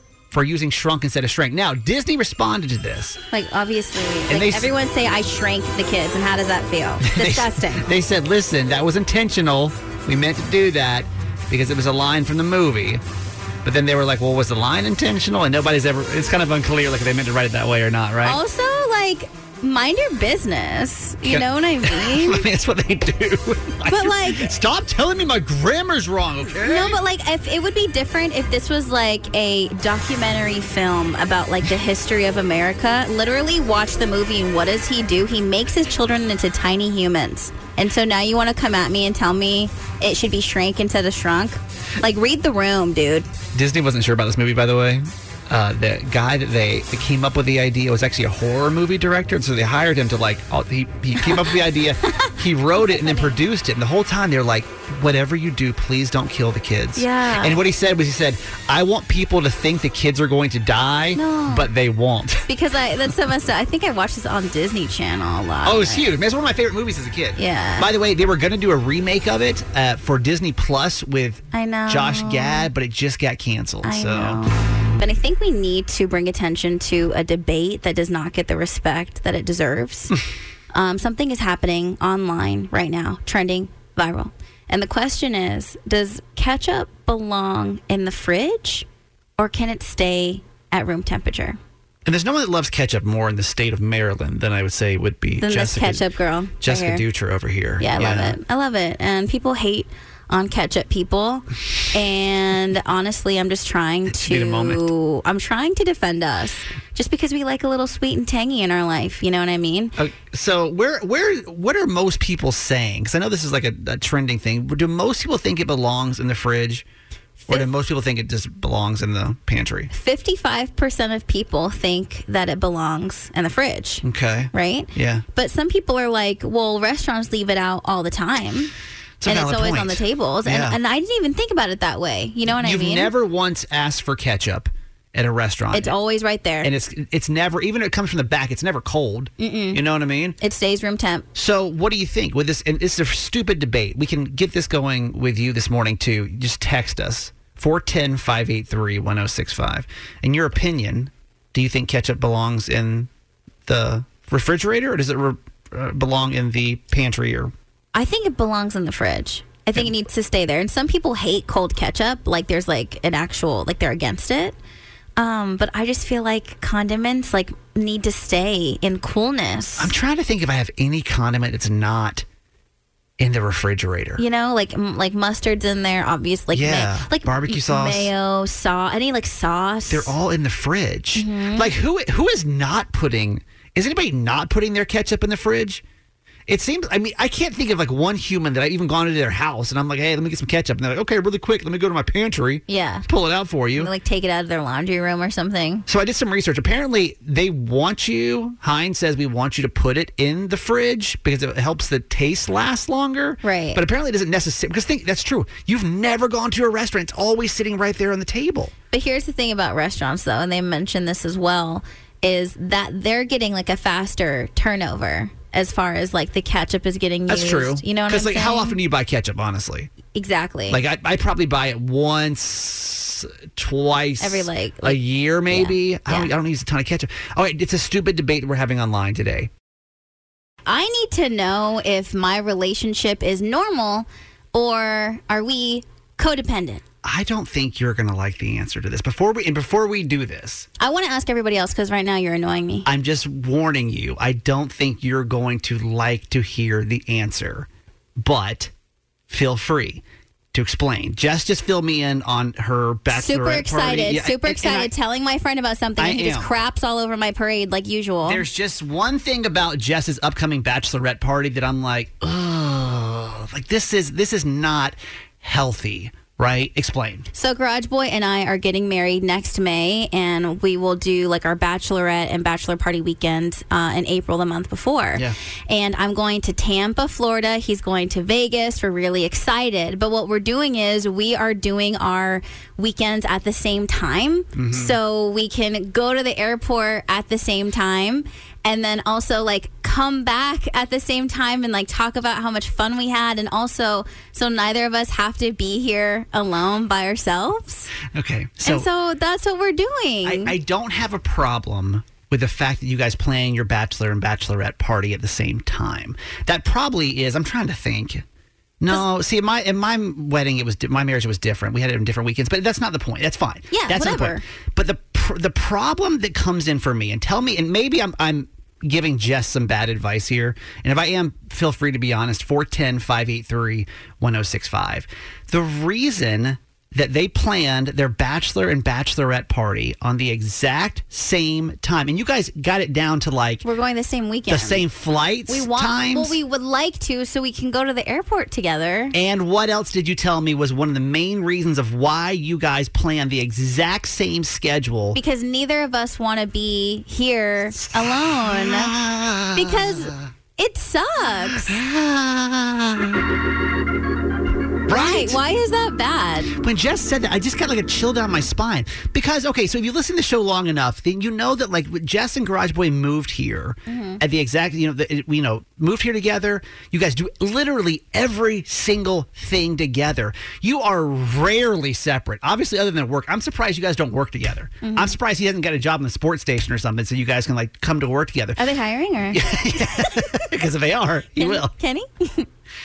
for using shrunk instead of shrank. Now, Disney responded to this. Like obviously, like, they s- everyone say I shrank the kids, and how does that feel? They- Disgusting. They said, listen, that was intentional. We meant to do that because it was a line from the movie. But then they were like, well, was the line intentional? And nobody's ever, it's kind of unclear like if they meant to write it that way or not, right? also, like mind your business. You Yeah. know what I mean? I mean, that's what they do. But, like- stop telling me my grammar's wrong, okay? No, but like if it would be different if this was like a documentary film about like the history of America. Literally watch the movie and what does he do? He makes his children into tiny humans. And so now you want to come at me and tell me it should be shrank instead of shrunk? Like read the room, dude. Disney wasn't sure about this movie, by the way. Uh, the guy that they that came up with the idea was actually a horror movie director, and so they hired him to like. All, he he came up with the idea, he wrote it, and then produced it. And the whole time they're like, "Whatever you do, please don't kill the kids." Yeah. And what he said was, he said, "I want people to think the kids are going to die, No. but they won't." Because I that's so messed up. I think I watched this on Disney Channel a lot. Oh, it's huge. It's one of my favorite movies as a kid. Yeah. By the way, they were going to do a remake of it uh, for Disney Plus with I know. Josh Gad, but it just got canceled. I so know. But I think we need to bring attention to a debate that does not get the respect that it deserves. Hmm. um, something is happening online right now, trending viral. And the question is Does ketchup belong in the fridge or can it stay at room temperature? And there's no one that loves ketchup more in the state of Maryland than I would say would be Than this Jessica, ketchup girl right Jessica here. Dutra over here. Yeah, I love it. I love it. And people hate on ketchup people. And honestly, I'm just trying need a to. moment. I'm trying to defend us, just because we like a little sweet and tangy in our life. You know what I mean? Uh, so where where what are most people saying? Because I know this is like a, a trending thing. Do most people think it belongs in the fridge, or do most people think it just belongs in the pantry? Fifty-five percent of people think that it belongs in the fridge. Okay, Right? Yeah. But some people are like, well, restaurants leave it out all the time. a and it's valid always point. on the tables. Yeah. And, and I didn't even think about it that way. You know what You've I mean? never once asked for ketchup at a restaurant. it's always right there. and it's it's never even if it comes from the back. It's never cold. You know what I mean? it stays room temp. So, what do you think with this? And this is a stupid debate. We can get this going with you this morning, too. Just text us 410 583 1065. And your opinion do you think ketchup belongs in the refrigerator or does it re- uh, belong in the pantry? Or I think it belongs in the fridge. I think it needs to stay there. And some people hate cold ketchup. Like there's like an actual like they're against it. Um, but I just feel like condiments like need to stay in coolness. I'm trying to think if I have any condiment that's not in the refrigerator. you know, like m- like mustards in there, obviously. Like Yeah, like barbecue m- sauce. mayo sauce, any like sauce. They're all in the fridge. Mm-hmm. Like who who is not putting is anybody not putting their ketchup in the fridge? It seems I mean I can't think of like one human that I've even gone into their house and I'm like, "Hey, let me get some ketchup." And they're like, "Okay, really quick, let me go to my pantry." Yeah. Pull it out for you. They, like take it out of their laundry room or something. so I did some research. Apparently, they want you. Heinz says we want you to put it in the fridge because it helps the taste last longer. Right. But apparently, it doesn't necessarily because think that's true. You've never gone to a restaurant; it's always sitting right there on the table. But here's the thing about restaurants, though, and they mentioned this as well, is that they're getting like a faster turnover as far as like the ketchup is getting That's used. true. You know what I'm Because saying? like, how often do you buy ketchup? Honestly, Exactly. Like I, I probably buy it once, twice Every, like- a year, maybe. I don't. Yeah. I don't use a ton of ketchup. All right, it's a stupid debate we're having online today. I need to know if my relationship is normal or are we codependent? I don't think you're going to like the answer to this. Before we and before we do this, I want to ask everybody else because right now you're annoying me. I'm just warning you. I don't think you're going to like to hear the answer, but feel free to explain. Jess just fill me in on her bachelorette Super party. excited, Yeah, super and- and I- excited, telling my friend about something, I and he am. just craps all over my parade like usual. There's just one thing about Jess's upcoming bachelorette party that I'm like, oh, like this is this is not healthy right? Explain. So Garage Boy and I are getting married next May, and we will do like our bachelorette and bachelor party weekend uh, in April the month before. Yeah. And I'm going to Tampa, Florida. He's going to Vegas. We're really excited. But what we're doing is we are doing our weekends at the same time, so we can go to the airport at the same time, and then also like come back at the same time and like talk about how much fun we had and also so neither of us have to be here alone by ourselves Okay. So, and so that's what we're I, doing I don't have a problem with the fact that you guys plan your bachelor and bachelorette party at the same time. That probably is. I'm trying to think. No, see, in my in my wedding, it was di- my marriage was different. We had it on different weekends, but that's not the point. That's fine. Yeah, that's not the whatever. point. But the pr- the problem that comes in for me, and tell me, and maybe I'm I'm giving Jess some bad advice here, and if I am, feel free to be honest. 410-583-1065. The reason that they planned their bachelor and bachelorette party on the exact same time, and you guys got it down to like we're going the same weekend the same flights we want times. well we would like to so we can go to the airport together And what else did you tell me was one of the main reasons of why you guys planned the exact same schedule? because neither of us want to be here alone Ah. because it sucks right? right why is that bad When Jess said that, I just got like a chill down my spine. Because, okay, so if you listen to the show long enough, then you know that like when Jess and Garage Boy moved here Mm-hmm. at the exact, you know, the, it- you know, moved here together. You guys do literally every single thing together. You are rarely separate. Obviously, other than work, I'm surprised you guys don't work together. Mm-hmm. I'm surprised he hasn't got a job in the sports station or something so you guys can like come to work together. are they hiring or Because if they are, he will. Kenny?